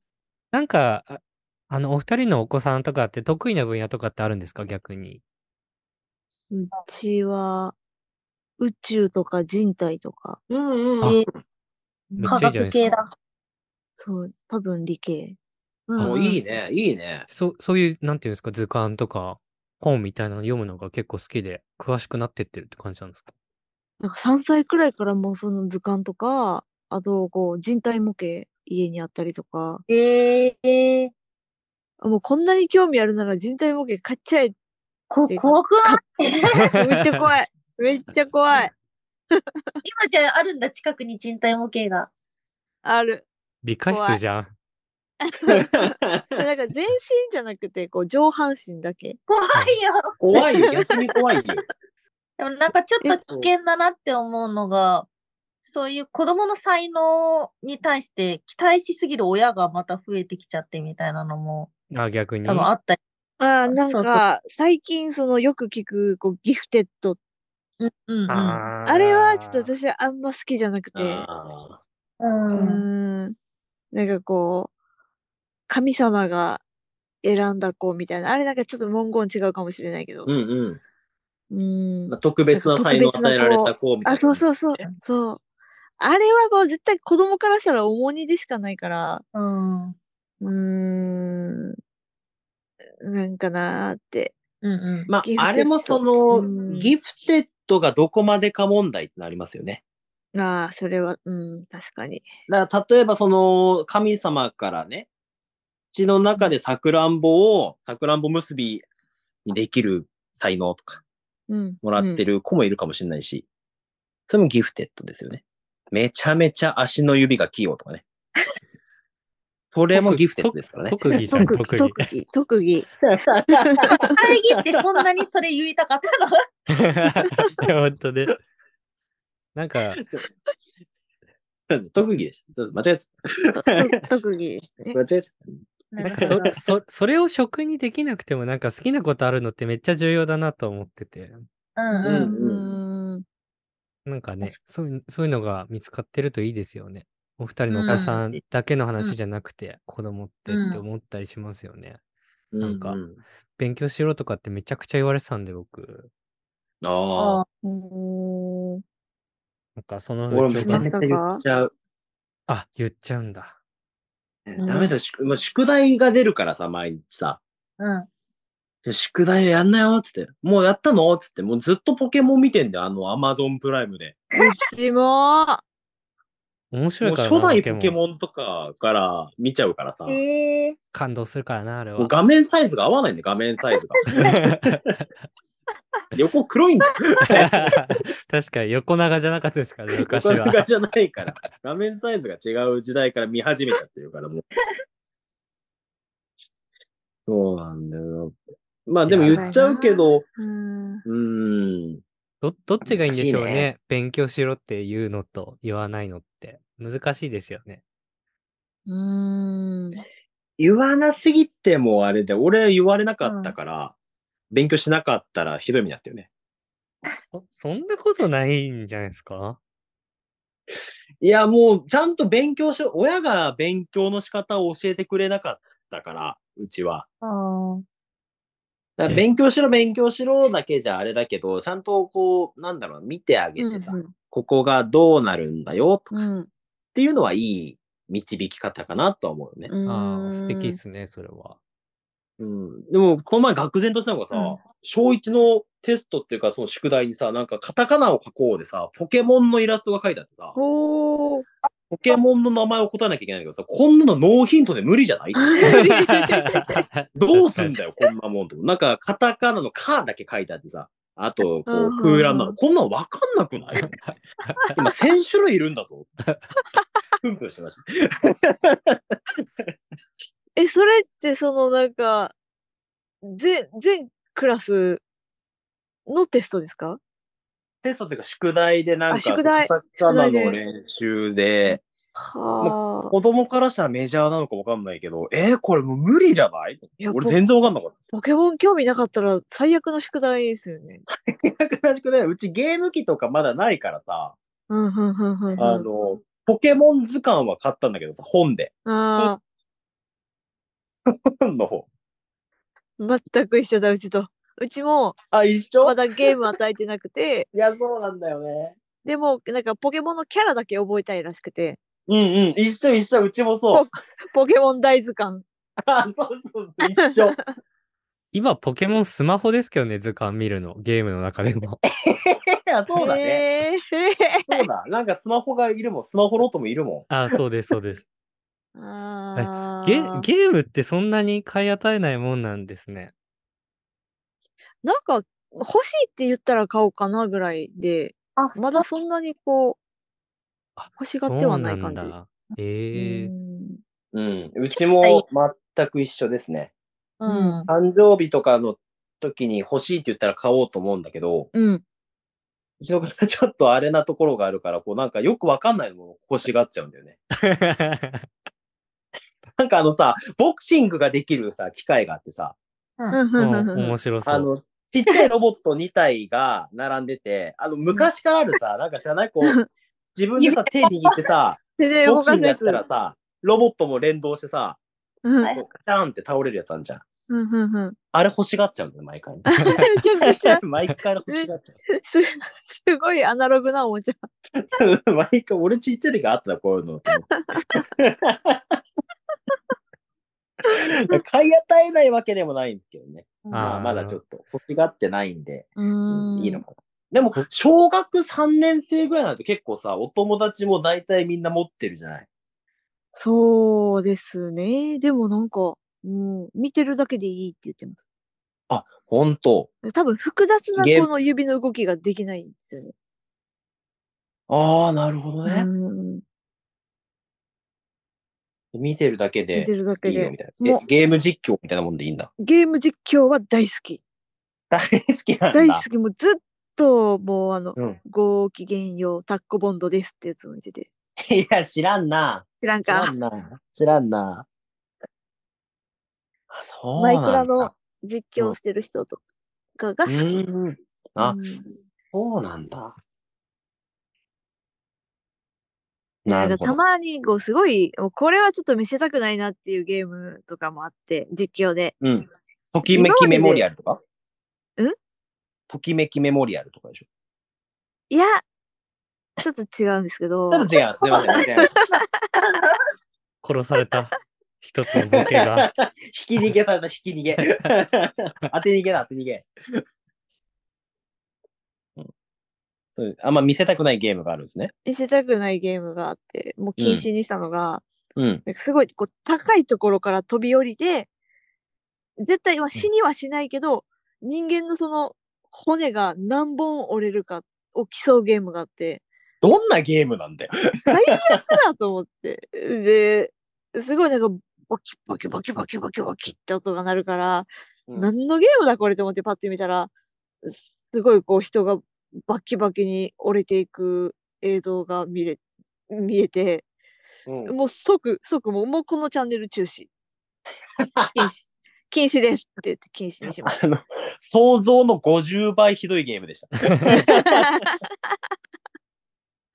なんか、ああの、お二人のお子さんとかって得意な分野とかってあるんですか逆に。うちは宇宙とか人体とか、うんうんあうん。めっ科ちゃいいじゃない学です系か。だ。そう、多分理系。もういいね、いいね。そう、そういう、なんていうんですか、図鑑とか本みたいなの読むのが結構好きで、詳しくなってってるって感じなんですかなんか3歳くらいからもうその図鑑とか、あとこう人体模型家にあったりとか、ええあもうこんなに興味あるなら人体模型買っちゃえっこ、ていうか怖くないて。 めっちゃ怖い。めっちゃ怖い。今じゃあるんだ、近くに人体模型が。ある。 理科室じゃん。なんか全身じゃなくて、こう上半身だけ。怖いよ。怖いよ、逆に怖いよ。でもなんかちょっと危険だなって思うのが、そういう子供の才能に対して期待しすぎる親がまた増えてきちゃってみたいなのもあ、逆に。多分あったり。ああ、そうなんそうか最近そのよく聞くこうギフテッド。うんうんうん。あーあれはちょっと私はあんま好きじゃなくて。あううんーん。なんかこう、神様が選んだ子みたいな。あれなんかちょっと文言違うかもしれないけどーう。んうんうんまあ。特別な才能を与えられた子みたいな。あ、そうそうそうね。そう。あれはもう絶対子供からしたら重荷でしかないから、うん。うんうーん、なんかなーって。 うん。まギフテッドあ、あれもそうんの、ギフテッドがどこまでか問題ってなりますよね。ああ、それは、うん、確かに。だから例えばその、神様からね、血の中でさくらんぼを、さくらんぼ結びにできる才能とか、うん。もらってる。る子もいるかもしれないし、それもギフテッドですよね。めちゃめちゃ足の指が器用とかね。それもギフテッドですからね。特技じゃん、特特技、技。 特技、特技。会議ってそんなにそれ言いたかったのいや本当ね。なんか、 特技です。どうぞ間違えちと特技ですゃっねた。。間違えちゃっなんかそそそれを職にできなくてもなんか好きなことあるのってめっちゃ重要だなと思っててうんううん。ん。なんかね確そういうそういうのが見つかってるといいですよねお二人のおう子んさんだけの話じゃなくて、子供ってうんって思ったりしますよね、た。なんかうう勉強しろとかってめちゃくちゃ言われてたんで僕ああ。うん。なんかその風俺めにちゃめちゃ言っちゃう。あ言っちゃうんだえんダメだよ、宿もう宿題が出るからさ、毎日さ。うん。宿題やんなよ、つって。もうやったのつって。もうずっとポケモン見てんだよ、あの、アマゾンプライムで。うちも。面白いもうから初代ポケンモンとかから見ちゃうからさ。もへえ。感動するからなあれうは画面サイズが合わないんだよ、画面サイズが。横黒いんだよ。 確かに横長じゃなかったです からね昔横は長じゃないから。画面サイズが違う時代から見始めちゃってるから、 もう。そうなんだよな。まあでも言っちゃうけど、うん。うーん。どどっちがいいんでしょうね難しい勉強しろって言うのと言わないのって難しいですよね。うん。言わなすぎてもあれで、俺は言われなかったから、勉強しなかったらひどい目になったよね。そそんなことないんじゃないですかいや、もう、ちゃんと勉強しろ、親が勉強の仕方を教えてくれなかったから、うちは。ああ。だからえ勉強しろ、勉強しろだけじゃあれだけど、ちゃんとこう、なんだろう、見てあげてさ、ここがどうなるんだよ、とかうん。っていうのはいい導き方かなとは思うよね。ああ、素敵っっ。すね、そ れは。 うん。でも、この前、愕然としたのがさ、うん小1のテストっていうか、その宿題にさ、なんかカタカナを書こうでさ、ポケモンのイラストが書いてあってさ、おお。ポケモンの名前を答えなきゃいけないんだけどさ、こんなのノーヒントで無理じゃない どうすんだよ、こんなもんと。なんか、カタカナのカだけ書いてあってさ、あと、こうんうんうう、ん空欄なの。こんなのわかんなくない 今、1000種類いるんだぞ。ふんふんしてまし た。え、それってそのなんか、全、全クラスのテストですかテストっていうか、宿題でなんか、あ宿題カタカナの宿題で練習で、はあ。子供からしたらメジャーなのかわかんないけど、えーこれもう無理じゃないいや俺ポ全然わかんなかっポケモン興味なかったら最悪の宿題ですよね。た。詳しくね、うちゲーム機とかまだないからさ、うん、うん、うん、うんうん。あの、ポケモン図鑑は買ったんだけどさ、本で。 あ本の方。あ、全く一緒だ、うちと。うちも、あ、一緒まだゲーム与えてなくて、いや、そうなんだよね。でも、なんかポケモンのキャラだけ覚えたいらしくて、うんうん、一緒一緒、うちもそう。ポケモン大図鑑。 あ、そうそうそう、一 緒。今、ポケモンスマホですけどね、図鑑見るの。ゲームの中 でも。あそうだね。ね。そうだ。なんかスマホがいるもん、スマホノートもいるもああ、そうです、そうです。あゲーゲームってそんなに買い与えないもんなんですね。なんか欲しいって言ったら買おうかなぐらいで、あ、まだそんなにこうあ、欲しがってはない感じそう。んだ。ええうんん。うん、うちも全く一緒ですね。ううんん。誕生日とかの時に欲しいって言ったら買おうと思うんだけど、うん。うちの子がちょっとあれなところがあるから、こうなんかよくわかんないものを欲しがっちゃうんだよね。なんかあのさ、ボクシングができるさ、機械があってさ、うんうんうんうんうん面白そあう。の、ちっちゃいロボット2体が並んでて、あの、昔からあるさ、なんか知らないこう、自分でさ、手握ってさ、手でボ動クシかンすグややっつ。たらさ、ロボットも連動してさ、うんはいこうカチャーンって倒れるやつあるじゃん。うんうんうん。あれ欲しがっちゃうんだよ、毎回。めちゃくちゃ、 毎回あれ欲しがっちゃう。すすごいアナログなおもちゃ。 毎回、俺ちっちゃい時あったな、こういう のと思って。買い与えないわけでもないんですけどね。まああ、ーまだちょっと欲しがってないんで、ういいのん。かな。でも、小学3年生ぐらいになると結構さ、お友達も大体みんな持ってるじゃない。そうですね。でもなんか、うん、見てるだけでいいって言ってます。ほんと。多分複雑なゲーこの指の動きができないんですよね。ああ、なるほどね。うん、見てるだけ見てでるだいけいよでみ。たいな。もえゲーム実況みたいなもんでいいんだ。ゲーム実況は大好き。大好きなん大だ。好き。もうずっと、もうあの、うん。ごきげんよう、タッコボンドですってやつも見てて。いや、知らんな。知らん知らか。んな。知らんな。あそうマなイんだ。クラの実況してる人とかが好うき。ーん。あうんそうなんだ。ななんるかたほど。まにこうすごい、もうこれはちょっと見せたくないなっていうゲームとかもあって、実況で。うん。ときめきメモリアルとかんときめきメモリアルとかでしょいや、ちょっと違うんですけど、多分違います。すいません。すいま殺された一つのボケが。 せんひき逃げされた、ひき逃げ。 当て逃げだ、当て逃げ。うんそういうあんま見せたくないゲームがあるんですね。見せたくないゲームがあって、もう禁止にしたのが、うん。なんかすごいこう高いところから飛び降りて、絶対は死にはしないけど、人間のその骨が何本折れるかを競うゲームがあって、 どんなゲームなんだよ。最悪だと思って。で、すごいなんか、バキバキバキバキバキバキって音が鳴るから、うん何のゲームだこれと思ってパッて見たら、すごいこう人がバキバキに折れていく映像が見れ、見えて、うんもう即、即もう、もうこのチャンネル中 止。禁止。禁止ですって言って禁止にしま しあの、想像の50倍ひどいゲームで した。た。